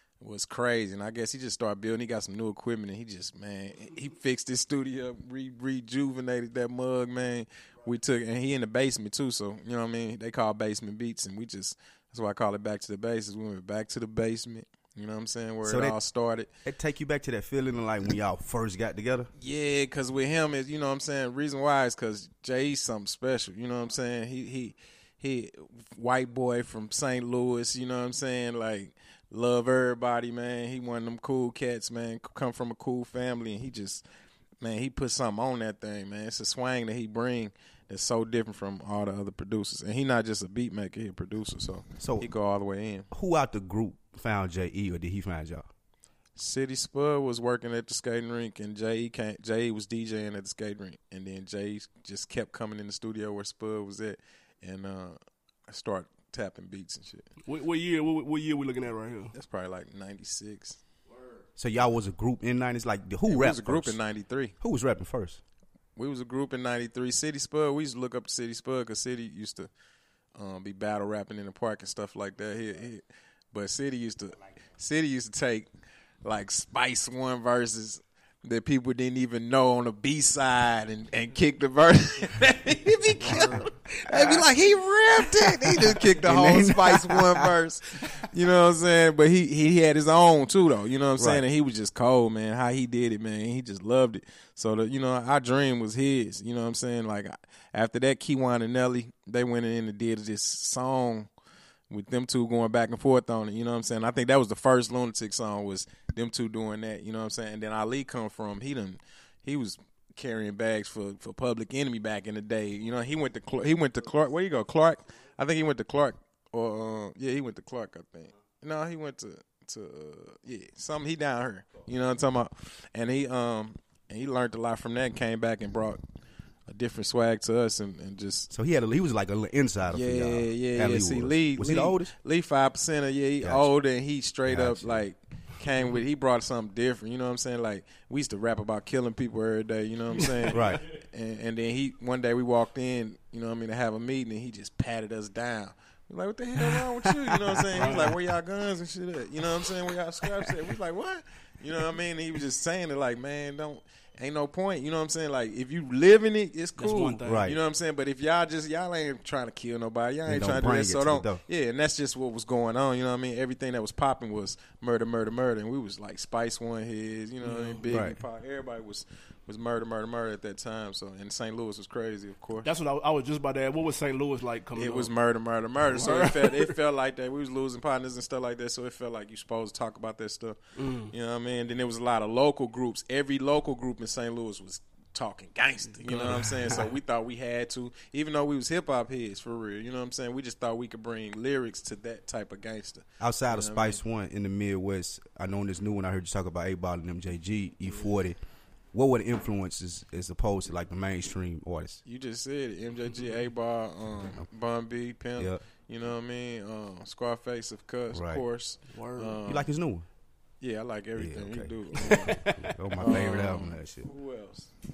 was crazy. And I guess he just started building. He got some new equipment, and he just man, he fixed his studio, re- rejuvenated that mug, man. We took and he in the basement too, so you know what I mean. They call basement beats, and we just that's why I call it back to the bases. We went back to the basement. You know what I'm saying? Where So it that- all started. That take you back to that feeling of like when y'all first got together. Yeah, because with him is you know what I'm saying. Reason why is because Jay's something special. You know what I'm saying. He he he, white boy from St. Louis. You know what I'm saying. Like love everybody, man. He one of them cool cats, man. c- Come from a cool family, and he just man he put something on that thing, man. It's a swang that he bring that's so different from all the other producers. And he not just a beat maker, he a producer. So So- he go all the way in. Who out the group found J.E. or did he find y'all? City Spud was working at the skating rink, and Jay came, Jay was DJing at the skating rink, and then Jay just kept coming in the studio where Spud was at, and uh, I start tapping beats and shit. What, what year? What, what year we looking at right here? That's probably like '96. So y'all was a group in nineties, like the- who We rapped was a group first? in '93. Who was rapping first? We was a group in '93. City Spud. We used to look up to City Spud because City used to um, be battle rapping in the park and stuff like that. He, he, but City used to City used to take like Spice One verses that people didn't even know on the B side and, and kick the verse. they be killing. They be like he ripped it. He just kicked the whole Spice One verse. You know what I'm saying? But he he had his own too though. You know what I'm saying? Right. And he was just cold man. How he did it man. He just loved it. So the, you know our dream was his. You know what I'm saying? Like after that, Keywan and Nelly they went in and did this song with them two going back and forth on it. You know what I'm saying? I think that was the first lunatic song was them two doing that. You know what I'm saying? And then Ali come from he done he was carrying bags for for Public Enemy back in the day. You know he went to Cl- he went to Clark. Where you go, Clark? I think he went to Clark or uh, yeah he went to Clark. I think no he went to to uh, yeah some he down here. You know what I'm talking about? And he um and he learned a lot from that. and Came back and brought a different swag to us and, and just So he had a, he was like a little insider for yeah, y'all. yeah, yeah. Allee See, was. Lee uh, was Lee, he the oldest? Lee five percenter. Yeah, he Gotcha. older, and he straight up Gotcha. like came with. He brought something different. You know what I'm saying? Like we used to rap about killing people every day. You know what I'm saying? Right. And, and then he one day we walked in. You know what I mean? To have a meeting, and he just patted us down. We're like, what the hell wrong with you? You know what I'm saying? He was like, where y'all guns and shit at? You know what I'm saying? Where y'all scraps at? We was like, what? You know what I mean? And he was just saying it like, man, don't. Ain't no point, you know what I'm saying? Like if you live in it, it's cool, one thing. Right. You know what I'm saying? But if y'all just y'all ain't trying to kill nobody, y'all Then ain't don't trying to do bring that, it so to the don't. door. Yeah, and that's just what was going on. You know what I mean? Everything that was popping was murder, murder, murder, and we was like Spice One Heads, you know what I mean? Biggie, Right. Pac, everybody was was murder, murder, murder at that time. So and St. Louis was crazy, of course. That's what I, I was just about to add. What was St. Louis like coming? it up? was murder, murder, murder. So it felt it felt like that. We was losing partners and stuff like that. So it felt like you supposed to talk about that stuff. You know what I mean? Then there was a lot of local groups. Every local group in St. Louis was talking gangster. You know what I'm saying? So we thought we had to, even though we was hip hop heads for real. You know what I'm saying? We just thought we could bring lyrics to that type of gangster. Outside of Spice One in the Midwest, I know in this new one I heard you talk about A Ball and MJG, E Forty. What were the influences as opposed to like the mainstream artists? You just said it. MJG, A Bar, um, Bun B, Pimp. Yep. You know what I mean? Um, Scarface, of course. Right. Of course. Word. Um, You like his new one? yeah, I like everything okay. you do. Um, Oh, my favorite album. That shit. Who else?